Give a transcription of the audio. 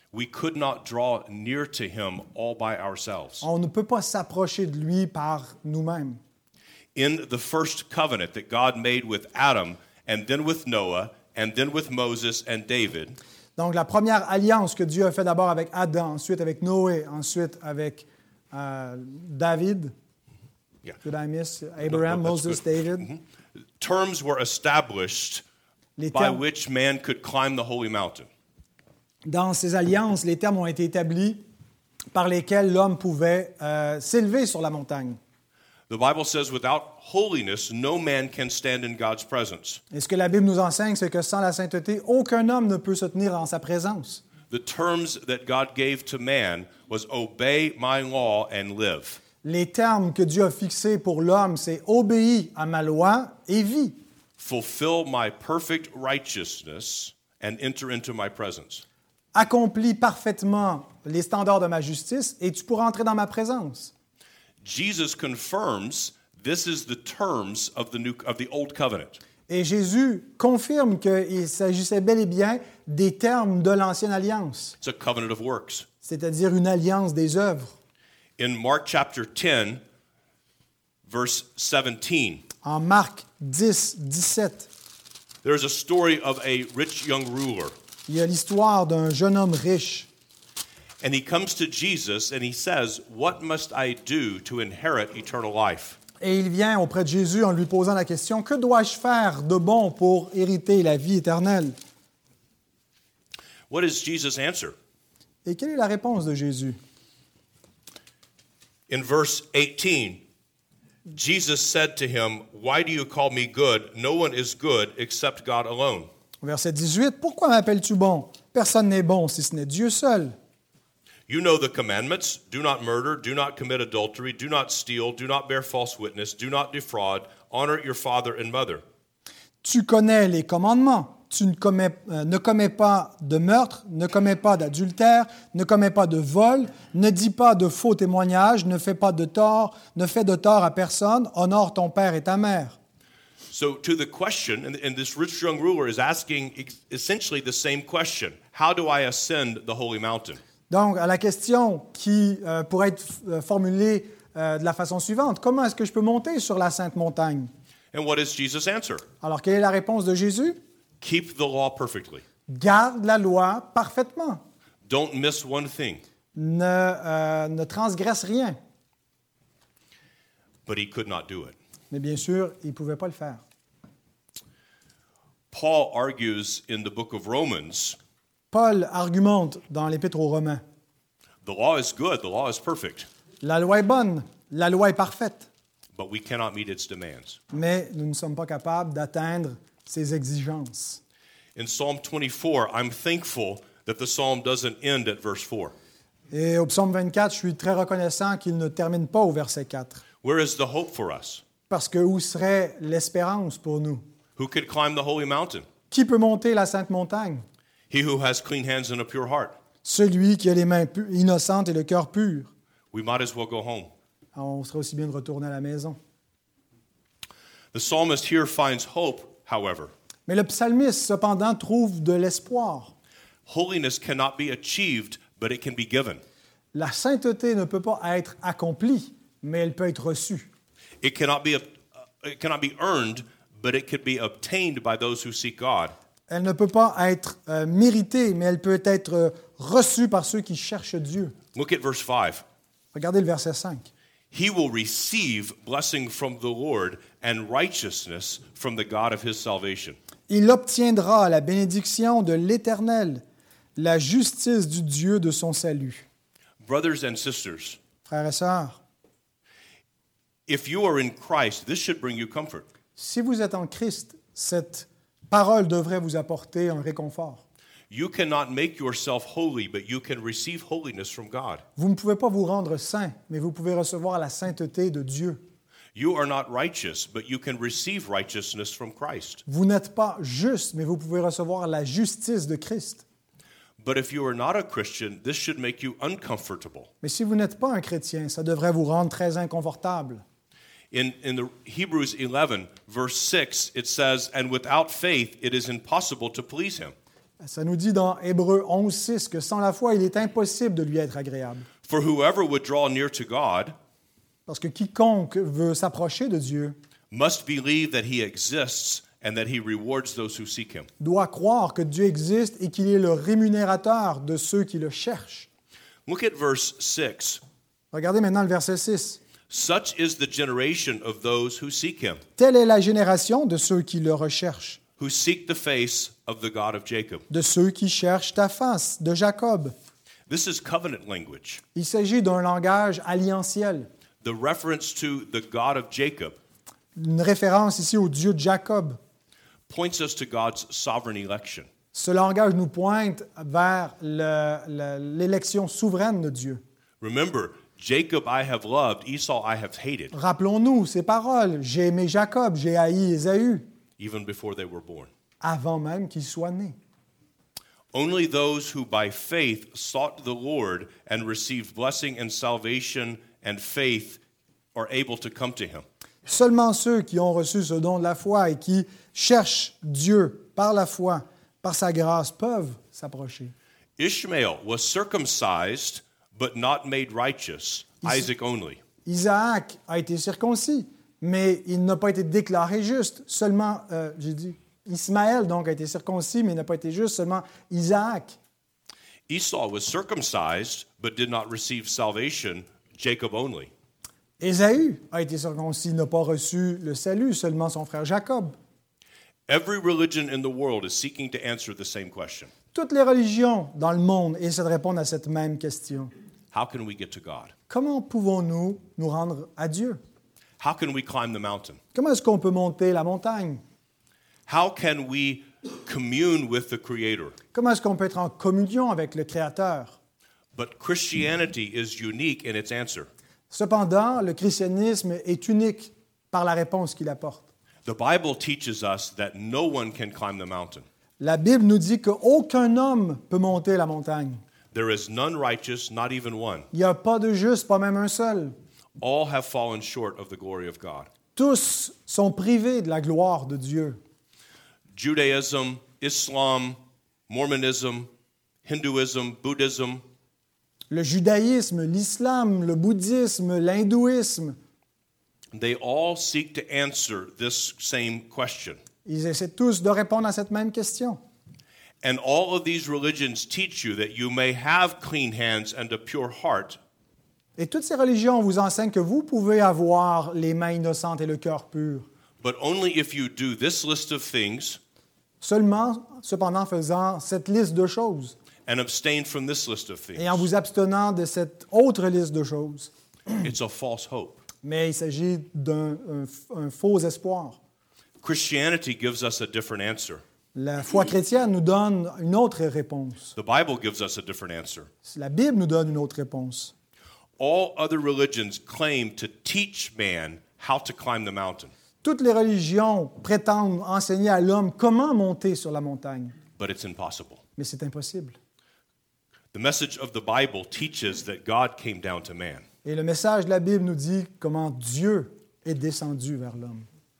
We could not draw near to him all by ourselves. On ne peut pas s'approcher de lui par nous-mêmes. In the first covenant that God made with Adam, and then with Noah, and then with Moses and David, Donc la première alliance que Dieu a fait d'abord avec Adam, ensuite avec Noé, ensuite avec euh, David, Yeah. Did I miss? Abraham, No, no, that's Moses, good. David. terms were established Les Mhm. by termes- which man could climb the holy mountain. Dans ces alliances, les termes ont été établis par lesquels l'homme pouvait euh, s'élever sur la montagne. The Bible says, without holiness, no man can stand in God's presence. Et ce que la Bible nous enseigne, c'est que sans la sainteté, aucun homme ne peut se tenir en sa présence. The terms that God gave to man was obey my law and live. Les termes que Dieu a fixés pour l'homme, c'est obéis à ma loi et vis. Fulfill my perfect righteousness and enter into my presence. Accomplis parfaitement les standards de ma justice et tu pourras entrer dans ma présence. Jesus confirms this is the terms of the new of the old covenant. Et Jésus confirme qu'il s'agissait bel et bien des termes de l'ancienne alliance, It's a covenant of works. c'est-à-dire une alliance des œuvres. In Mark chapter 10 verse 17, En Marc 10, 17, there's a story of a rich young ruler il y a l'histoire d'un jeune homme riche. and he comes to Jesus and he says, "What must I do to inherit eternal life?" Et il vient auprès de Jésus en lui posant la question, que dois-je faire de bon pour hériter la vie éternelle? What is Jesus' answer? Et quelle est la réponse de Jésus? In verse 18, Jesus said to him, Why do you call me good? No one is good except God alone. Verset 18, Pourquoi m'appelles-tu bon? Personne n'est bon si ce n'est Dieu seul. You know the commandments do not murder, do not commit adultery, do not steal, do not bear false witness, do not defraud, honor your father and mother. Tu connais les commandements. Tu ne commets, euh, ne commets pas de meurtre, ne commets pas d'adultère, ne commets pas de vol, ne dis pas de faux témoignages, ne fais pas de tort, ne fais de tort à personne, honore ton père et ta mère. So, to the question, and, and this rich young ruler is asking ex- essentially the same question How do I ascend the holy mountain? Donc, à la question qui euh, pourrait être euh, formulée euh, de la façon suivante, comment est-ce que je peux monter sur la sainte montagne? And what is Jesus' answer? Alors, quelle est la réponse de Jésus? Keep the law perfectly. Garde la loi parfaitement. Don't miss one thing. Ne, euh, ne transgresse rien. But he could not do it. Mais bien sûr, il ne pouvait pas le faire. Paul argues in the book of Romans Paul argumente dans l'Épître aux Romains. the law is good, the law is perfect, La loi est bonne, la loi est parfaite, but we cannot meet its demands. mais nous ne sommes pas capables d'atteindre ses exigences. In Psalm 24, I'm thankful that the psalm doesn't end at verse 4. Et au psaume 24, je suis très reconnaissant qu'il ne termine pas au verset 4, Where is the hope for us? parce que où serait l'espérance pour nous? Who could climb the holy mountain? Qui peut monter la sainte montagne? He who has clean hands and a pure heart. Celui qui a les mains pu- innocentes et le cœur pur. We might as well go home. Alors, on serait aussi bien de retourner à la maison. The psalmist here finds hope, however. Mais le psalmiste, cependant, trouve de l'espoir. Holiness cannot be achieved, but it can be given. La sainteté ne peut pas être accomplie, mais elle peut être reçue. It cannot be, ob- it cannot be earned, but it can be obtained by those who seek God. Elle ne peut pas être euh, méritée, mais elle peut être euh, reçue par ceux qui cherchent Dieu. Look at verse 5. Regardez le verset 5. He will receive blessing from the Lord and righteousness from the God of his salvation. Il obtiendra la bénédiction de l'Éternel, la justice du Dieu de son salut. Brothers and sisters, Frères et sœurs, if you are in Christ, this should bring you comfort. si vous êtes en Christ, cette parole devrait vous apporter un réconfort. You cannot make yourself holy, but you can receive holiness from God. Vous ne pouvez pas vous rendre saint, mais vous pouvez recevoir la sainteté de Dieu. You are not righteous, but you can receive righteousness from Christ. Vous n'êtes pas juste, mais vous pouvez recevoir la justice de Christ. But if you are not a Christian, this should make you uncomfortable. Mais si vous n'êtes pas un chrétien, ça devrait vous rendre très inconfortable. In, in the Hebrews 11, verse 6, it says, And without faith, it is impossible to please him. Ça nous dit dans Hébreu 11, 6 que sans la foi, il est impossible de lui être agréable. For whoever would draw near to God Parce que quiconque veut s'approcher de Dieu must believe that he exists and that he rewards those who seek him. doit croire que Dieu existe et qu'il est le rémunérateur de ceux qui le cherchent. Look at verse 6. Regardez maintenant le verset 6. Such is the generation of those who seek him, Telle est la génération de ceux qui le recherchent, who seek the face of the God of Jacob. de ceux qui cherchent ta face, de Jacob. This is covenant language. Il s'agit d'un langage alliantiel, The reference to the God of Jacob une référence ici au Dieu de Jacob. points us to God's sovereign election. Ce langage nous pointe vers le- le- l'élection souveraine de Dieu. Remember, Jacob I have loved, Esau I have hated, Rappelons-nous ces paroles, j'ai aimé Jacob, j'ai haï Ésaü, even before they were born. avant même qu'il soit né. Only those who by faith sought the Lord and received blessing and salvation and faith are able to come to him. Seulement ceux qui ont reçu ce don de la foi et qui cherchent Dieu par la foi, par sa grâce, peuvent s'approcher. Ishmael was circumcised but not made righteous, Isaac only. Isaac a été circoncis, mais il n'a pas été déclaré juste. Seulement, euh, j'ai dit, Ismaël donc a été circoncis, mais il n'a pas été juste. Seulement Isaac. Esau was circumcised but did not receive salvation, Jacob only. Ésaü a été circoncis, n'a pas reçu le salut. Seulement son frère Jacob. Every religion in the world is seeking to answer the same question Toutes les religions dans le monde essaient de répondre à cette même question. How can we get to God? Comment pouvons-nous nous rendre à Dieu? How can we climb the mountain? Comment est-ce qu'on peut monter la montagne? How can we commune with the Creator? Comment est-ce qu'on peut être en communion avec le Créateur? But Christianity is unique in its answer. Cependant, le christianisme est unique par la réponse qu'il apporte. The Bible teaches us that no one can climb the mountain. La Bible nous dit qu'aucun homme peut monter la montagne. There is none righteous, not even one. Il n'y a pas de juste, pas même un seul. All have fallen short of the glory of God. Tous sont privés de la gloire de Dieu. Judaism, Islam, Mormonism, Hinduism, Buddhism, Le judaïsme, l'islam, le bouddhisme, l'hindouisme, they all seek to answer this same question. ils essaient tous de répondre à cette même question. And all of these religions teach you that you may have clean hands and a pure heart, Et toutes ces religions vous enseignent que vous pouvez avoir les mains innocentes et le cœur pur, but only if you do this list of things seulement, cependant, en faisant cette liste de choses and abstain from this list of things. et en vous abstenant de cette autre liste de choses. It's a false hope. Mais il s'agit d'un un f- un faux espoir. Christianity gives us a different answer. La foi chrétienne nous donne une autre réponse. The Bible gives us a different answer. La Bible nous donne une autre réponse. All other religions claim to teach man how to climb the mountain, Toutes les religions prétendent enseigner à l'homme comment monter sur la montagne, but it's impossible. mais c'est impossible. The message of the Bible teaches that God came down to man. Et le message de la Bible nous dit comment Dieu est descendu vers l'homme.